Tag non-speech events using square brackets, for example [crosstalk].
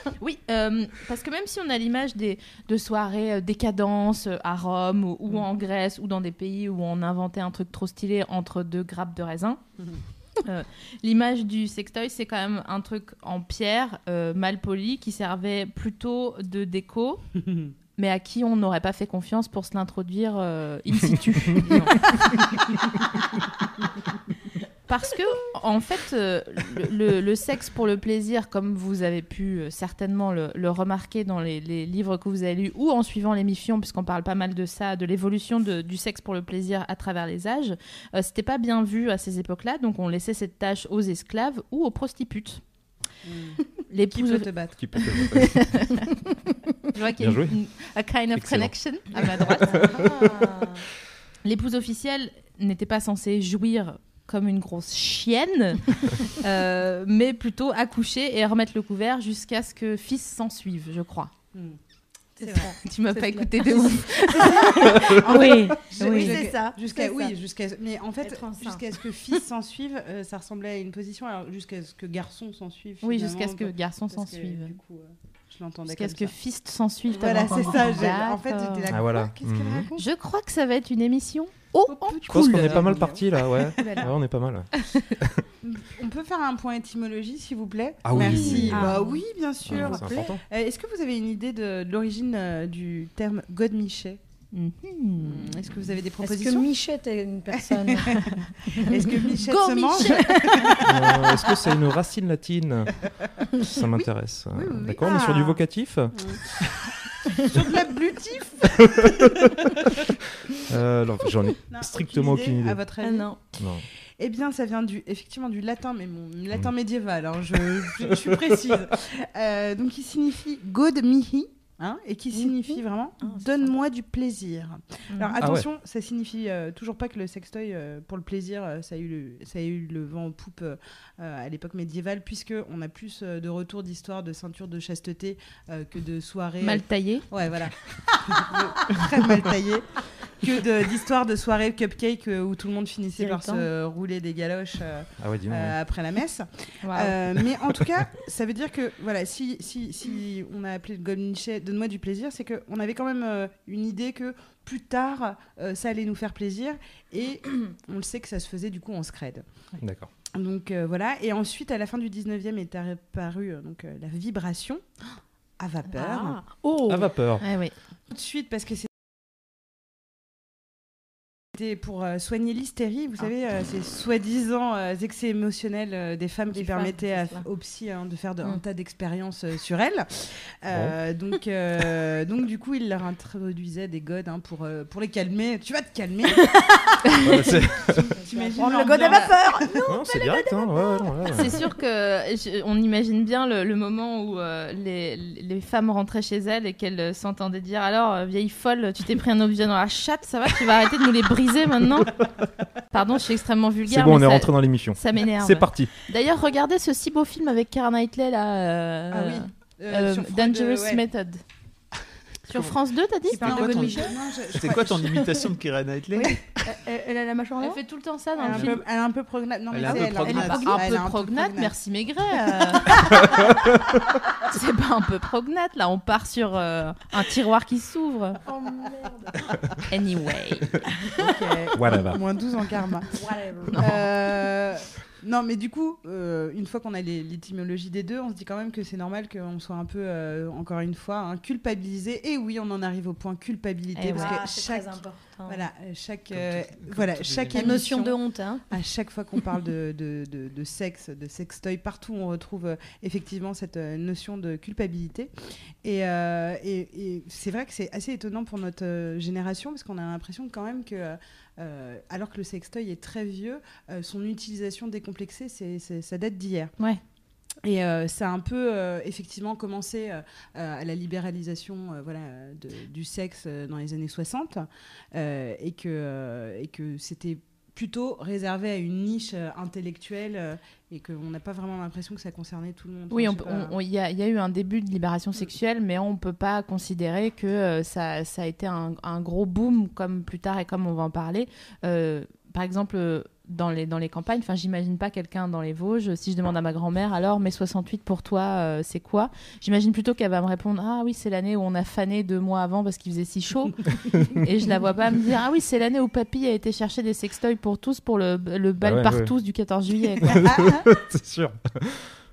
Oui, euh, parce que même si on a l'image des de soirées euh, décadences euh, à Rome ou, ou en Grèce ou dans des pays où on inventait un truc trop stylé entre deux grappes de raisin. Mhm. euh, L'image du sextoy, c'est quand même un truc en pierre, euh, mal poli, qui servait plutôt de déco, mais à qui on n'aurait pas fait confiance pour se l'introduire euh, in situ. disons. Parce que, en fait, euh, le, le- le sexe pour le plaisir, comme vous avez pu euh, certainement le, le remarquer dans les, les livres que vous avez lus ou en suivant l'émission, puisqu'on parle pas mal de ça, de l'évolution de- du sexe pour le plaisir à travers les âges, euh, c'était pas bien vu à ces époques-là, donc on laissait cette tâche aux esclaves ou aux prostitutes. [laughs] qui L'épouse peut te battre [laughs] Qui peut te- je vois qu'il y a Bien une- une- a kind of Excellent. connection à ma droite. [laughs] L'épouse officielle n'était pas censée jouir comme une grosse chienne, euh, mais plutôt accoucher et remettre le couvert jusqu'à ce que fils s'en suive, je crois. Hmm. C'est vrai. ça. Tu m'as C'est pas vrai. écouté de ouf. oui, Oui, oui, je- c'est ça. Jusqu'à c'est oui, ça. jusqu'à mais en fait Être enceinte. jusqu'à ce que fils s'en suive, euh, ça ressemblait à une position. Alors jusqu'à ce que garçon s'en suive. [laughs] Oui, finalement, jusqu'à ce que parce garçon s'en que, suive. Du coup, euh, je l'entendais Jusqu'à comme ce que ça. fist s'en suive. t'avais Voilà, c'est entendu. ça. j'ai- En fait, D'accord. j'étais là. Ah, voilà. quoi Qu'est-ce qu'elle Mhm. raconte euh. Je crois que ça va être une émission. Oh, oh. Je pense qu'on Cool. est pas mal parti là, ouais. Ouais, on est pas mal. ouais. On peut faire un point étymologie, s'il vous plaît Ah oui. Merci. Ah. Bah oui, bien sûr. Ouais, C'est important. Euh, Est-ce que vous avez une idée de, de l'origine euh, du terme Godmichet Mhm. Est-ce que vous avez des Est-ce que propositions Michette est une personne [laughs] Est-ce que Michel Go se mange Michel Euh, Est-ce que c'est une racine latine Ça m'intéresse. Oui, oui, oui. D'accord, on est sur Ah. du vocatif. sur de l'ablutif Euh, non, J'en ai strictement aucune idée. À votre Ah avis Non. Non. Eh bien, ça vient du, effectivement du latin, mais mon latin médiéval, hein, je, je- je suis précise. Euh, donc, il signifie God mihi. hein, et qui signifie vraiment Mhm. Ah, c'est Mm. donne-moi du plaisir. Alors Ah attention, ça signifie euh, toujours pas que le sextoy euh, pour le plaisir, euh, ça, a eu le, ça a eu le vent en poupe euh, euh, à l'époque médiévale, puisque on a plus euh, de retours d'histoires de ceintures de chasteté euh, que de soirées Mal taillé. Ouais, voilà. [laughs] De- très mal taillé. Que de- d'histoires de, soirées cupcake euh, où tout le monde finissait par Irritant. se rouler des galoches euh, Ah ouais, dis donc. ouais. euh, après la messe. Waouh. Euh, mais en tout cas, ça veut dire que voilà, si, si, si on a appelé le Golnichet Donne-moi du plaisir, c'est qu'on avait quand même euh, une idée que plus tard, euh, ça allait nous faire plaisir. Et on le sait que ça se faisait du coup en scred. D'accord. Donc euh, voilà. Et ensuite, à la fin du 19e est apparue euh, donc, euh, la vibration à vapeur. Ah. Oh. À [laughs] vapeur. Ouais, ouais. tout de suite parce que c'est- c'était pour euh, soigner l'hystérie, vous Ah. savez, euh, ces soi-disant euh, excès émotionnels euh, des femmes Des qui femmes, permettaient c'est à- cela. aux psy hein, de faire de- un Mm. tas d'expériences euh, sur elles. Euh, [laughs] donc, euh, donc du coup, ils leur introduisaient des godes hein, pour, euh, pour les calmer. Tu vas te calmer, Ouais, c'est t'imagines Prendre le god à l'ambiance. vapeur non, c'est direct. Hein. Ouais, ouais, ouais. C'est sûr que je- on imagine bien le, le moment où euh, les, les femmes rentraient chez elles et qu'elles euh, s'entendaient dire alors euh, vieille folle tu t'es pris un objet dans la chatte ça va tu vas arrêter de nous les briser maintenant pardon je suis extrêmement vulgaire C'est bon, on mais est ça, rentré dans l'émission. ça m'énerve C'est parti. d'ailleurs regardez ce si beau film avec Keira Knightley là euh, Ah oui. euh, Euh, sur Freud, Dangerous euh, ouais. Method sur France 2 t'as dit parle Non, quoi, ton- non, je- je C'était quoi crois- ton imitation de Keira Knightley Elle, elle a la mâchoire là elle fait tout le temps ça Elle dans est le un film peu- elle est un peu prognate. Non, Elle mais est un c'est peu elle, Elle est prognate. pas Ah, un elle est peu prognate, merci Maigret. [laughs] euh. c'est pas un peu prognate, là, on part sur euh, un tiroir qui s'ouvre. Oh merde. Anyway. [laughs] Ok. Whatever. Moins 12 en karma. [laughs] Whatever. Euh, non, mais du coup, euh, une fois qu'on a les- l'étymologie des deux, on se dit quand même que c'est normal qu'on soit un peu, euh, encore une fois, hein, culpabilisé. Et oui, on en arrive au point culpabilité Eh parce ouais. que chaque, Ah, important. voilà, euh, chaque, Comme euh, toutes- comme voilà, toutes les chaque La notion émission, de honte, hein. à chaque fois qu'on parle de, de, de- de sexe, de sextoy, partout on retrouve euh, effectivement cette euh, notion de culpabilité. Et, euh, et- et c'est vrai que c'est assez étonnant pour notre euh, génération parce qu'on a l'impression quand même que, euh, alors que le sextoy est très vieux, euh, son utilisation décomplexée, c'est, c'est- ça date d'hier. Ouais. Et euh, ça a un peu euh, effectivement commencé euh, euh, à la libéralisation euh, voilà, euh, de- du sexe euh, dans les années 60 euh, et, que, euh, et que c'était plutôt réservé à une niche euh, intellectuelle euh, et qu'on n'a pas vraiment l'impression que ça concernait tout le monde. Oui, Enfin, on je peut- sais pas. Mm. on- on- il y, a il y a eu un début de libération sexuelle, mais on ne peut pas considérer que euh, ça, ça a été un, un gros boom, comme plus tard et comme on va en parler. Euh, par exemple, euh, dans les, dans les campagnes, enfin, j'imagine pas quelqu'un dans les Vosges, si je demande à ma grand-mère, alors mai 68 pour toi, euh, c'est quoi J'imagine plutôt qu'elle va me répondre, ah oui, c'est l'année où on a fané deux mois avant parce qu'il faisait si [laughs] chaud. et je la vois pas me dire, ah oui, c'est l'année où papy a été chercher des sextoys pour tous pour le, le bal Ah ouais, par ouais. tous du 14 juillet. quoi. [laughs] c'est sûr.